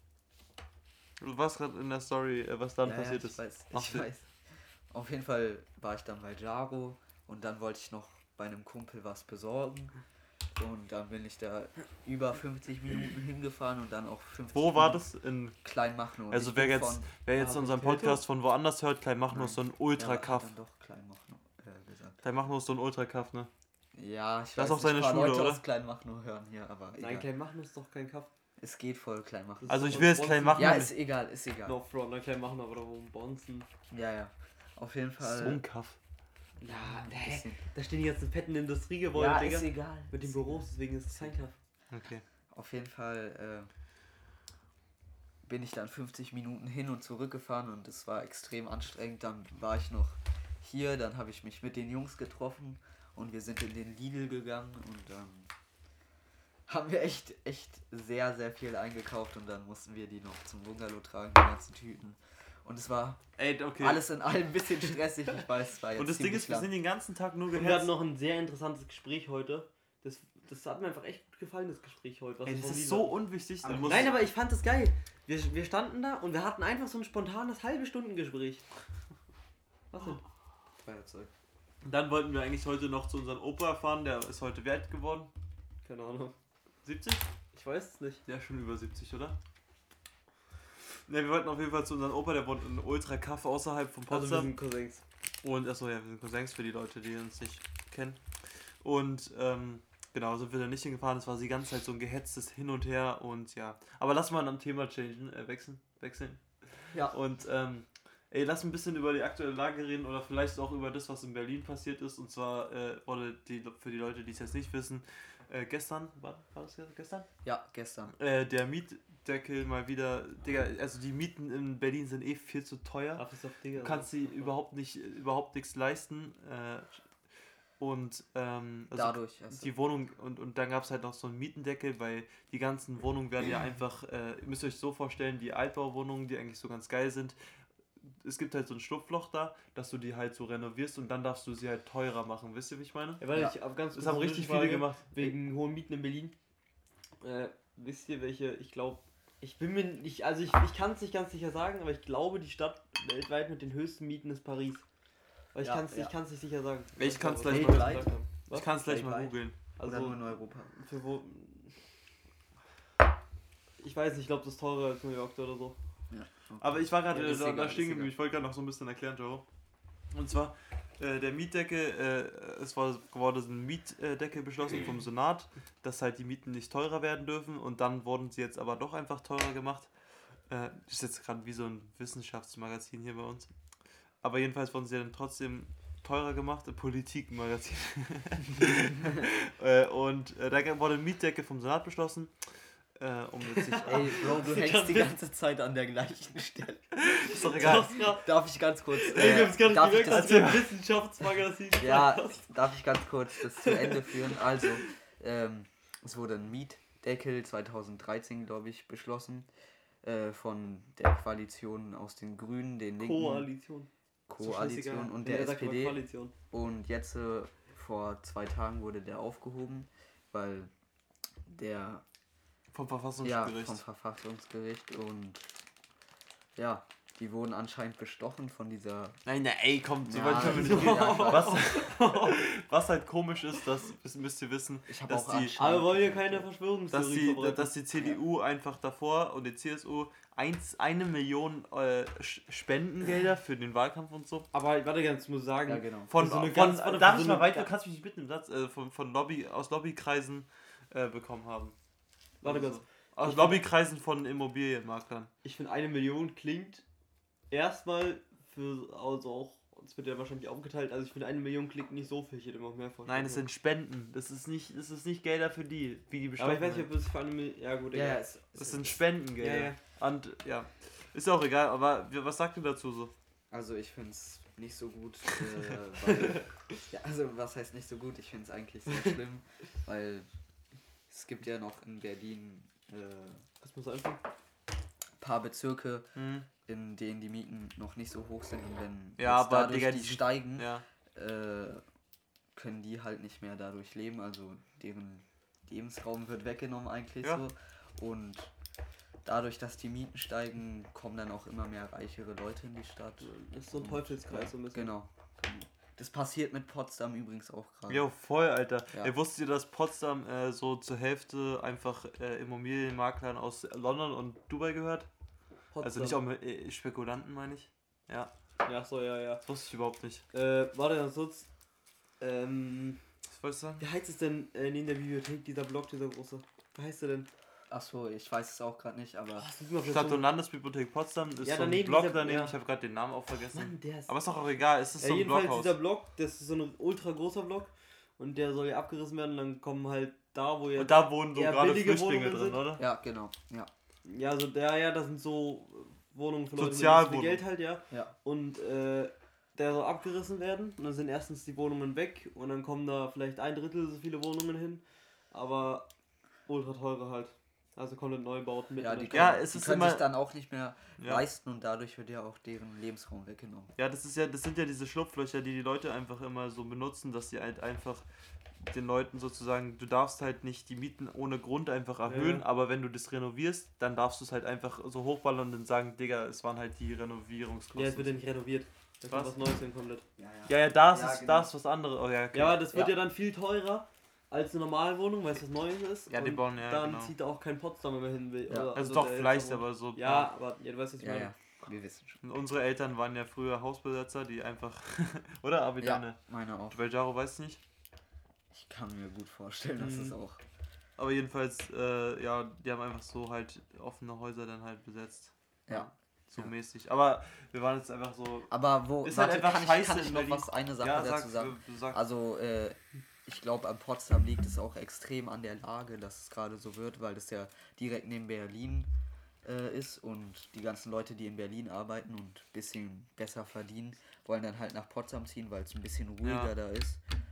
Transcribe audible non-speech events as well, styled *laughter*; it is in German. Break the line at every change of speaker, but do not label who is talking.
Du warst gerade in der Story, äh, was dann
ja,
passiert
ja, ich
ist.
Weiß,
Mach
ich
dir-
weiß. Auf jeden Fall war ich dann bei Jaro und dann wollte ich noch bei einem Kumpel was besorgen. Und dann bin ich da über 50 Minuten hingefahren und dann auch 50
Wo war das? In,
Kleinmachnow.
also wer jetzt, wer jetzt
Ah,
unseren
Teltow?
Podcast von woanders hört, Kleinmachnow ist so ein Ultra-Kaff.
Ja, doch Kleinmachnow äh, gesagt.
Kleinmachnow ist so ein Ultra-Kaff, ne?
Ja, ich
Das ist
weiß
auch seine
ein paar
Schule,
Leute
oder?
aus Kleinmachnow hören hier, aber egal.
Nein, klein machen ist doch kein Kaff.
es geht voll Kleinmachnow.
Das
Also
ist
ich will jetzt
doch
klein machen.
Bonzen.
Ja, ist egal, ist egal.
No front, dann klein machen, aber doch um Bonzen.
Ja, ja. Auf jeden Fall.
So ein Kaff.
Ja,
ein
nee.
bisschen.
Ah, Da stehen die ganzen fetten Industriegebäude,
Ja,
Digga.
ist egal.
Mit den
Ist
Büros, deswegen ist es kein Kaff.
Okay.
Auf jeden Fall äh, bin ich dann 50 Minuten hin und zurück gefahren und es war extrem anstrengend. Dann war ich noch hier, dann habe ich mich mit den Jungs getroffen und wir sind in den Lidl gegangen und ähm, haben wir echt, echt sehr, sehr viel eingekauft und dann mussten wir die noch zum Bungalow tragen, die ganzen Tüten. Und es war
Ey, okay.
alles in allem ein bisschen stressig, ich weiß, es war jetzt
Und das Ding
ziemlich
ist, wir
lang.
sind den ganzen Tag nur
Und wir
gehetzt.
hatten noch ein sehr interessantes Gespräch heute. Das, das hat mir einfach echt gut gefallen, das Gespräch heute. was
Ey,
wir
das
von
ist
Lidl
so unwichtig.
Aber
dann muss-
Nein, aber ich fand das geil. Wir, wir standen da und wir hatten einfach so ein spontanes halbe Stunden Gespräch. Was denn?
Feuerzeug.
Dann wollten wir eigentlich heute noch zu unserem Opa fahren, der ist heute wert geworden.
Keine Ahnung.
70?
Ich weiß es nicht.
Ja, schon über 70, oder? Ne, wir wollten auf jeden Fall zu unserem Opa, der wohnt in Ultra Kaff außerhalb von
Also wir
Potsdam.
sind Cousins.
Und achso, ja, wir sind Cousins für die Leute, die uns nicht kennen. Und ähm, genau, sind wir da nicht hingefahren. Es war die ganze Zeit so ein gehetztes Hin und Her und ja. Aber lass mal am Thema changen, äh, wechseln, wechseln.
Ja.
Und ähm, ey, lass ein bisschen über die aktuelle Lage reden oder vielleicht auch über das, was in Berlin passiert ist. Und zwar äh, wurde die, für die Leute, die es jetzt nicht wissen, äh, gestern, war, war das gestern?
Ja, gestern.
Äh, der Mietdeckel mal wieder, Digga, also die Mieten in Berlin sind eh viel zu teuer.
Ach, ist auf Digga.
Du kannst sie überhaupt nicht, überhaupt nichts leisten. Äh, und ähm, also
Dadurch. Also,
die Wohnung und, und dann gab es halt noch so einen Mietendeckel, weil die ganzen Wohnungen werden ja einfach, äh, ihr müsst euch so vorstellen, die Altbauwohnungen, die eigentlich so ganz geil sind, es gibt halt so ein Schlupfloch da, dass du die halt so renovierst und dann darfst du sie halt teurer machen. Wisst ihr, wie ich meine?
Ja, weil
Ja.
ich auf ganz
Das
kurz
haben
eine
richtig
Frage,
viele gemacht.
Wegen hohen Mieten in Berlin. Äh, wisst ihr, welche, ich glaube, ich bin mir nicht, also ich, ich kann es nicht ganz sicher sagen, aber ich glaube, die Stadt weltweit mit den höchsten Mieten ist Paris. Aber ich
Ja,
kann es
ja.
ich kann's nicht sicher sagen.
Ich kann's gleich
mal
mal-
Ich kann es gleich mal
Weltweit?
googeln.
oder nur
Also,
in Europa.
für wo. Ich weiß nicht, ich glaube, das ist teurer als New York oder so.
Ja.
Aber ich war
Ja,
gerade äh,
das ist
da,
egal,
da
das ist
stehen geblieben.
egal.
Ich wollte gerade noch so ein bisschen erklären, Joe. Und zwar, äh, der Mietdeckel, äh, es war, wurde ein Mietdeckel beschlossen vom Senat, dass halt die Mieten nicht teurer werden dürfen und dann wurden sie jetzt aber doch einfach teurer gemacht. Äh, ist jetzt gerade wie so ein Wissenschaftsmagazin hier bei uns. Aber jedenfalls wurden sie dann trotzdem teurer gemacht, äh, Politikmagazin. *laughs* äh, und äh, da wurde ein Mietdeckel vom Senat beschlossen, äh, um jetzt
*laughs*
nicht...
*laughs* Ey, Bro,
*laughs*
du hängst die ganze Zeit an der gleichen Stelle.
ist doch egal.
Das ist grad-
Darf ich
*laughs*
ganz kurz.
Ey, wir
Äh,
haben's gar nicht
darf ich
gemerkt, dass
das,
du ein Wissenschaftsmagazin
ja,
hast.
darf ich ganz kurz das zu Ende führen? Also, ähm, es wurde ein Mietdeckel 2013, glaube ich, beschlossen. Äh, von der Koalition aus den Grünen, den Linken,
Koalition.
Koalition und der
Ja, sag mal
SPD.
Koalition.
Und jetzt äh, vor zwei Tagen wurde der aufgehoben, weil der
Vom
ja,
Verfassungsgericht.
vom Verfassungsgericht und ja, Die wurden anscheinend bestochen von dieser.
Nein, nein, ey, kommt, so
Ja,
weit können wir nicht
das ist
gehen.
*laughs*
ja klar.
Was, was halt komisch ist, das das müsst ihr wissen,
Ich habe
dass
auch
die,
Angst.
Aber wollen wir keine Verschwörungstheorie
dass die,
verbreiten?
dass die CDU einfach davor und die CSU eins, eine Million äh, Sch- Spendengelder für den Wahlkampf und so
aber halt, warte ganz, ich muss sagen,
Ja, genau.
von,
So eine
von,
ganz- warte,
darf
so
ich
eine
mal weiter,
ga-
kannst mich nicht bitten im Satz, äh, von, von Lobby, aus Lobbykreisen äh, bekommen haben.
warte ganz.
Also, Aus
Ich-
Lobbykreisen von Immobilienmaklern.
ich finde, eine Million klingt erstmal für, also auch, es wird ja wahrscheinlich aufgeteilt, also ich finde, eine Million klingt nicht so viel, ich hätte immer mehr vorstellen
Nein, es
können.
sind Spenden. Das ist nicht, das ist nicht Gelder für die, wie die
Aber ich
bestochen
weiß nicht,
werden.
ob es für eine Million, ja gut,
Ja, ja,
egal.
es, es
Das sind
ist-
Spendengelder.
Ja, ja.
Und Äh, ja, ist ja auch egal, aber wir- was sagt ihr dazu so?
Also ich finde es nicht so gut,
*laughs*
äh, weil, ja, also was heißt nicht so gut? Ich finde es eigentlich sehr schlimm, weil es gibt ja noch in Berlin ein
Das muss einfach.
paar Bezirke,
Hm?
in denen die Mieten noch nicht so hoch sind und wenn
Ja,
jetzt
aber,
dadurch
Digga,
die
die sind-
Hm?
steigen,
Ja.
äh, können die halt nicht mehr dadurch leben, also deren Lebensraum wird weggenommen eigentlich
Ja.
so und dadurch, dass die Mieten steigen, kommen dann auch immer mehr reichere Leute in die Stadt.
Das
Mhm.
ist so ein Teufelskreis so ein bisschen.
Genau. Das passiert mit Potsdam übrigens auch gerade.
Jo, voll, Alter.
Ja.
Ey, wusstet ihr, dass Potsdam äh, so zur Hälfte einfach äh, Immobilienmaklern aus London und Dubai gehört?
Potsdam.
Also nicht auch mit äh, Spekulanten, meine ich. Ja,
Ja, so, ja, ja.
das wusste ich überhaupt nicht.
Äh, warte ganz kurz. Ähm,
Was wolltest du sagen?
wie heißt es denn äh, neben der Bibliothek, dieser Block, dieser große? Wie heißt der denn? Oh,
Achso, ich weiß es auch gerade nicht, aber
das sieht man auf der
Stadt- und
Zunge.
Landesbibliothek Potsdam ist
Ja,
so ein
daneben
Block
dieser-
daneben.
ja.
Ich habe gerade den Namen auch vergessen.
Mann, der ist
Aber ist doch auch egal, es ist
Ja,
so ein
jedenfalls
Blockhaus.
dieser Block, das ist so ein ultra großer Block und der soll ja abgerissen werden und dann kommen halt da, wo ja.
Und da wohnen so
eher
gerade
billige
Flüchtlinge
Wohnungen
drin,
sind.
oder?
ja, genau. Ja,
ja, also der, ja, das sind so äh, Wohnungen für Leute
Sozialwohnungen.
mit nicht so viel Geld halt, ja.
ja.
Und äh, der soll abgerissen werden und dann sind erstens die Wohnungen weg und dann kommen da vielleicht ein Drittel so viele Wohnungen hin, aber ultra teure halt. Also komplett Neubauten mit.
Ja,
einer-
die können,
Ja, es
es die
ist
können
immer-
sich dann auch nicht mehr
Ja.
leisten und dadurch wird ja auch deren Lebensraum weggenommen.
Ja, das ist ja, das sind ja diese Schlupflöcher, die die Leute einfach immer so benutzen, dass sie halt einfach den Leuten sozusagen, du darfst halt nicht die Mieten ohne Grund einfach erhöhen,
Ja.
aber wenn du das renovierst, dann darfst du es halt einfach so hochballern und dann sagen, Digga, es waren halt die
ja, jetzt
Renovierungskosten.
wird ja nicht renoviert. Da kommt
Was?
was Neues hin komplett.
Ja,
Ja, ja, das
Ja,
ist
genau.
das ist was anderes. Oh, ja,
Ja, aber das wird ja.
Ja.
dann viel teurer als eine normale Wohnung, weil es was Neues ist.
Ja, die
und
bauen, ja,
Dann
genau.
zieht da auch kein Potsdamer mehr hin. Will,
Ja.
also, doch
der
vielleicht,
jetzt auch-
aber so.
Ja, aber ja, du weißt, was ich
ja,
meine.
ja. Wir wissen schon.
Und unsere Eltern waren ja früher Hausbesetzer, die einfach. *laughs* oder? Aber
Ja,
deine.
meine auch.
Beljaro weiß nicht.
Ich kann mir gut vorstellen, dass
Mhm.
es auch.
Aber jedenfalls, äh, ja, die haben einfach so halt offene Häuser dann halt besetzt.
Ja.
So
Ja.
mäßig. Aber wir waren jetzt einfach so.
Aber wo
Ist halt einfach
kann, ich,
scheiße
kann ich
in
noch
Berlin.
was eine Sache dazu sagen?
du- du sagst.
Also, äh, ich glaube, an Potsdam liegt es auch extrem an der Lage, dass es gerade so wird, weil das ja direkt neben Berlin äh, ist und die ganzen Leute, die in Berlin arbeiten und ein bisschen besser verdienen, wollen dann halt nach Potsdam ziehen, weil es ein bisschen ruhiger
Ja.
da ist.